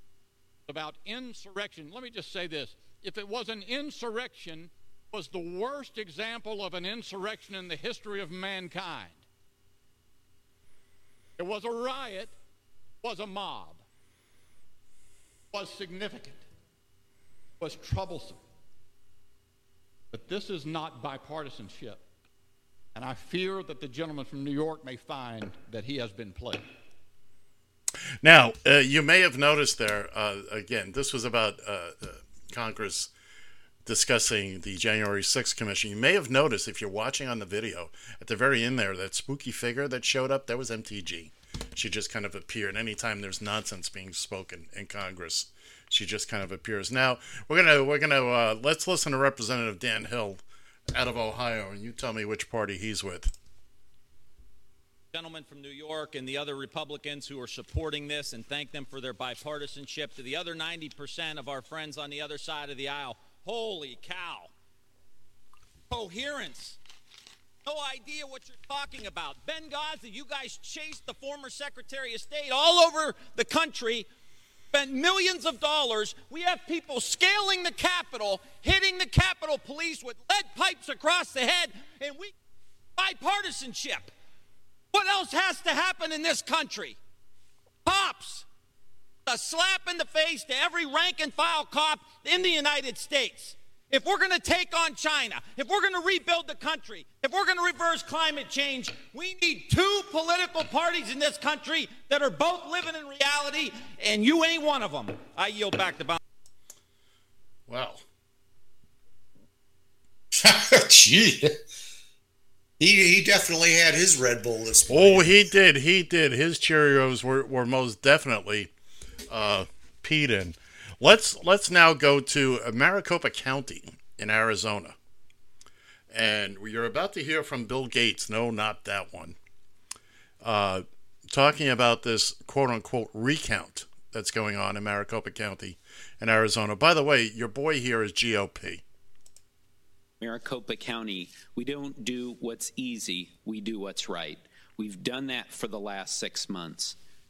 about insurrection. Let me just say this. If it was an insurrection, it was the worst example of an insurrection in the history of mankind. It was a riot, was a mob, was significant, was troublesome. But this is not bipartisanship. And I fear that the gentleman from New York may find that he has been played. Now, uh, you may have noticed there, uh, again, this was about uh, uh, Congress discussing the January 6th commission. You may have noticed, if you're watching on the video, at the very end there, that spooky figure that showed up, that was MTG. She just kind of appeared. Anytime there's nonsense being spoken in Congress, she just kind of appears. Now, we're gonna we're gonna uh, let's listen to Representative Dan Hill out of Ohio, and you tell me which party he's with. gentleman from New York and the other Republicans who are supporting this and thank them for their bipartisanship. To the other 90% of our friends on the other side of the aisle, holy cow. Coherence. No idea what you're talking about. Benghazi, you guys chased the former Secretary of State all over the country, spent millions of dollars. We have people scaling the Capitol, hitting the Capitol Police with lead pipes across the head, and we bipartisanship. What else has to happen in this country? Cops. A slap in the face to every rank and file cop in the United States. If we're going to take on China, if we're going to rebuild the country, if we're going to reverse climate change, we need two political parties in this country that are both living in reality, and you ain't one of them. I yield back the bounce. Well, Gee. He, he definitely had his Red Bull this morning. Oh, he did. He did. His Cheerios were, were most definitely uh, in. Let's let's now go to Maricopa County in Arizona, and you're about to hear from Bill Gates. No, not that one. Uh, talking about this quote unquote recount that's going on in Maricopa County in Arizona. By the way, your boy here is GOP. Maricopa County, we don't do what's easy, we do what's right. We've done that for the last six months.